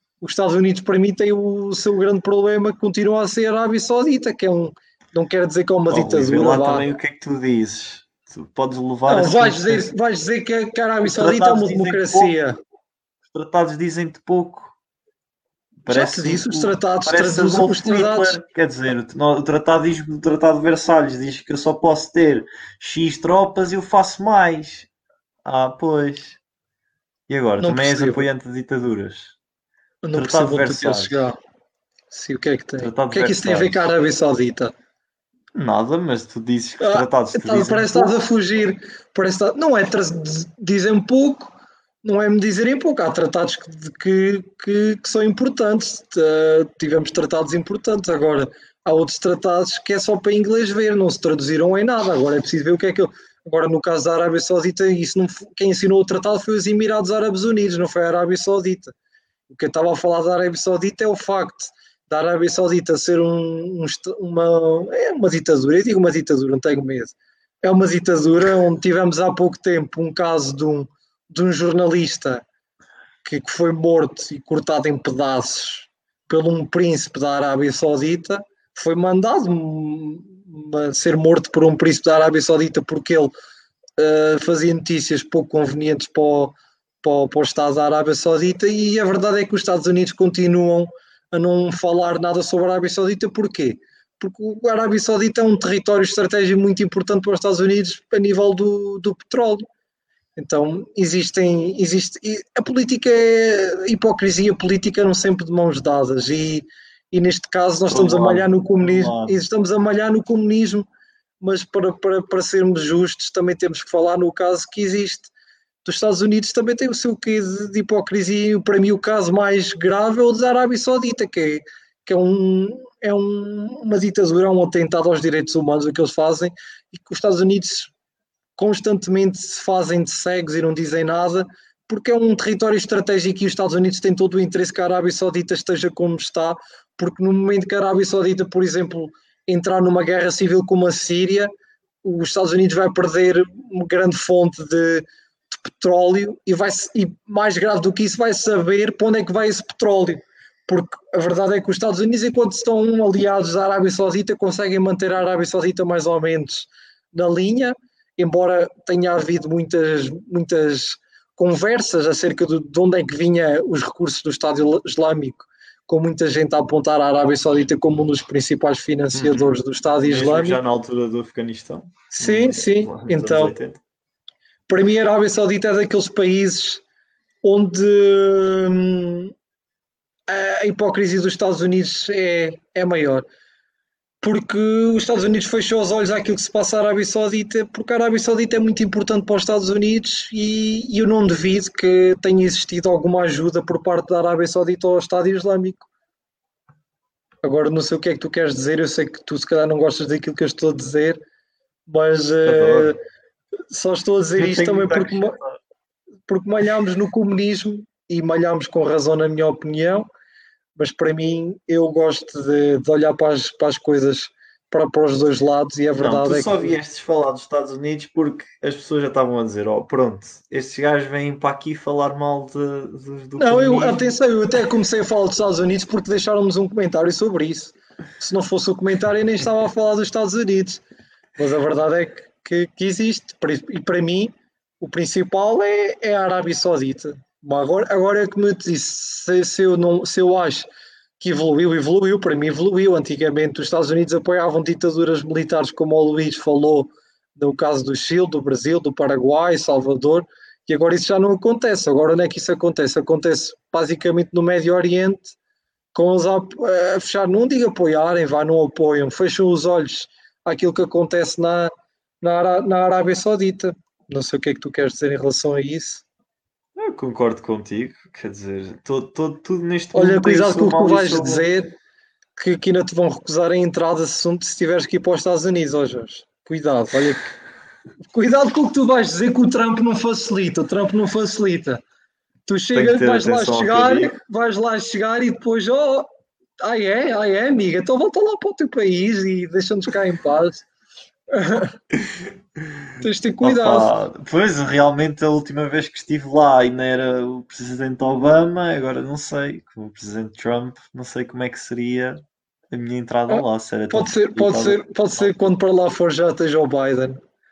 os Estados Unidos para mim têm o seu grande problema que continua a ser a Arábia Saudita, que é um. Não quer dizer que é uma oh, ditadura. Lá também o que é que tu dizes? Tu podes levar não, vais, dizer, vais dizer que a Arábia Saudita é uma democracia. Os tratados dizem-te pouco. Parece te disse, os tratados traduzem os tratados. Quer dizer, o tratado diz o tratado de Versalhes diz que eu só posso ter X tropas e eu faço mais. Ah, pois. E agora? Não Também percebo. és apoiante de ditaduras? Não tratado percebo onde tu chegar. Sim, o que é que tem? Tratado o que é que isso tem a ver com a Arábia Saudita? Nada, mas tu dizes que os ah, tratados então, parece que estás a fugir. Parece não é, dizem pouco, não é me dizerem pouco, há tratados que, que, que, que são importantes, uh, tivemos tratados importantes, agora há outros tratados que é só para inglês ver, não se traduziram em nada, agora é preciso ver o que é que eu... Agora, no caso da Arábia Saudita, isso não, quem assinou o tratado foi os Emirados Árabes Unidos, não foi a Arábia Saudita. O que eu estava a falar da Arábia Saudita é o facto da Arábia Saudita ser um, um, uma, é uma ditadura, eu digo uma ditadura, não tenho medo. É uma ditadura onde tivemos há pouco tempo um caso de um, de um jornalista que, que foi morto e cortado em pedaços por um príncipe da Arábia Saudita, foi mandado ser morto por um príncipe da Arábia Saudita porque ele uh, fazia notícias pouco convenientes para o, para, para o Estado da Arábia Saudita e a verdade é que os Estados Unidos continuam a não falar nada sobre a Arábia Saudita, porquê? Porque a Arábia Saudita é um território estratégico muito importante para os Estados Unidos a nível do, do petróleo. Então, existem, existe, a política é, a hipocrisia política não sempre de mãos dadas. E, e neste caso nós estamos a malhar no comunismo, estamos a malhar no comunismo, mas para, para, para sermos justos também temos que falar no caso que existe. Dos Estados Unidos também tem o seu quê de, de hipocrisia para mim o caso mais grave é o da Arábia Saudita, que é, que é, um, é um, uma ditadura, um atentado aos direitos humanos o que eles fazem e que os Estados Unidos constantemente se fazem de cegos e não dizem nada, porque é um território estratégico e os Estados Unidos têm todo o interesse que a Arábia Saudita esteja como está, porque no momento que a Arábia Saudita, por exemplo, entrar numa guerra civil como a Síria, os Estados Unidos vai perder uma grande fonte de, de petróleo e, vai, e mais grave do que isso, vai saber para onde é que vai esse petróleo. Porque a verdade é que os Estados Unidos, enquanto estão aliados à Arábia Saudita, conseguem manter a Arábia Saudita mais ou menos na linha, embora tenha havido muitas, muitas conversas acerca de, de onde é que vinha os recursos do Estado Islâmico, com muita gente a apontar a Arábia Saudita como um dos principais financiadores uhum. do Estado Islâmico. Já na altura do Afeganistão. Sim, sim. Então, para mim, a Arábia Saudita é daqueles países onde hum, a hipocrisia dos Estados Unidos é, é maior porque os Estados Unidos fechou os olhos àquilo que se passa na Arábia Saudita, porque a Arábia Saudita é muito importante para os Estados Unidos e, e eu não devido que tenha existido alguma ajuda por parte da Arábia Saudita ao Estado Islâmico. Agora não sei o que é que tu queres dizer, eu sei que tu se calhar não gostas daquilo que eu estou a dizer, mas uh, só estou a dizer isto também porque, porque malhámos no comunismo e malhámos com razão na minha opinião mas para mim eu gosto de, de olhar para as, para as coisas para, para os dois lados e a verdade não, tu é só que... viestes falar dos Estados Unidos porque as pessoas já estavam a dizer, oh pronto, estes gajos vêm para aqui falar mal de, de, do Não, eu, atenção, eu até comecei a falar dos Estados Unidos porque deixaram-nos um comentário sobre isso. Se não fosse o comentário eu nem estava a falar dos Estados Unidos. Mas a verdade é que, que, que existe. E para mim o principal é, é a Arábia Saudita. Agora, agora é como eu disse, se, se, eu não, se eu acho que evoluiu, evoluiu, para mim evoluiu. Antigamente os Estados Unidos apoiavam ditaduras militares, como o Luís falou, no caso do Chile, do Brasil, do Paraguai, Salvador, e agora isso já não acontece. Agora onde é que isso acontece? Acontece basicamente no Médio Oriente, com os a, a fechar, não digo apoiarem, vá, não apoiam, fecham os olhos àquilo que acontece na, na, na Arábia Saudita. Não sei o que é que tu queres dizer em relação a isso. Eu concordo contigo, quer dizer, todo, todo, tudo neste Olha, cuidado com o que tu vais dizer, que, que ainda te vão recusar a entrada se, se tiveres que ir para os Estados Unidos, ó Jorge. Cuidado, olha. cuidado com o que tu vais dizer que o Trump não facilita, o Trump não facilita. Tu chegas, vais lá chegar, vais lá chegar e depois, oh, ah é, ah é, amiga, então volta lá para o teu país e deixa-nos cá em paz. Tens de ter cuidado. Opa, pois, realmente a última vez que estive lá ainda era o presidente Obama, agora não sei, com o presidente Trump, não sei como é que seria a minha entrada ah, lá. Se pode ser, pode ser, pode ser quando para lá for já esteja o Biden.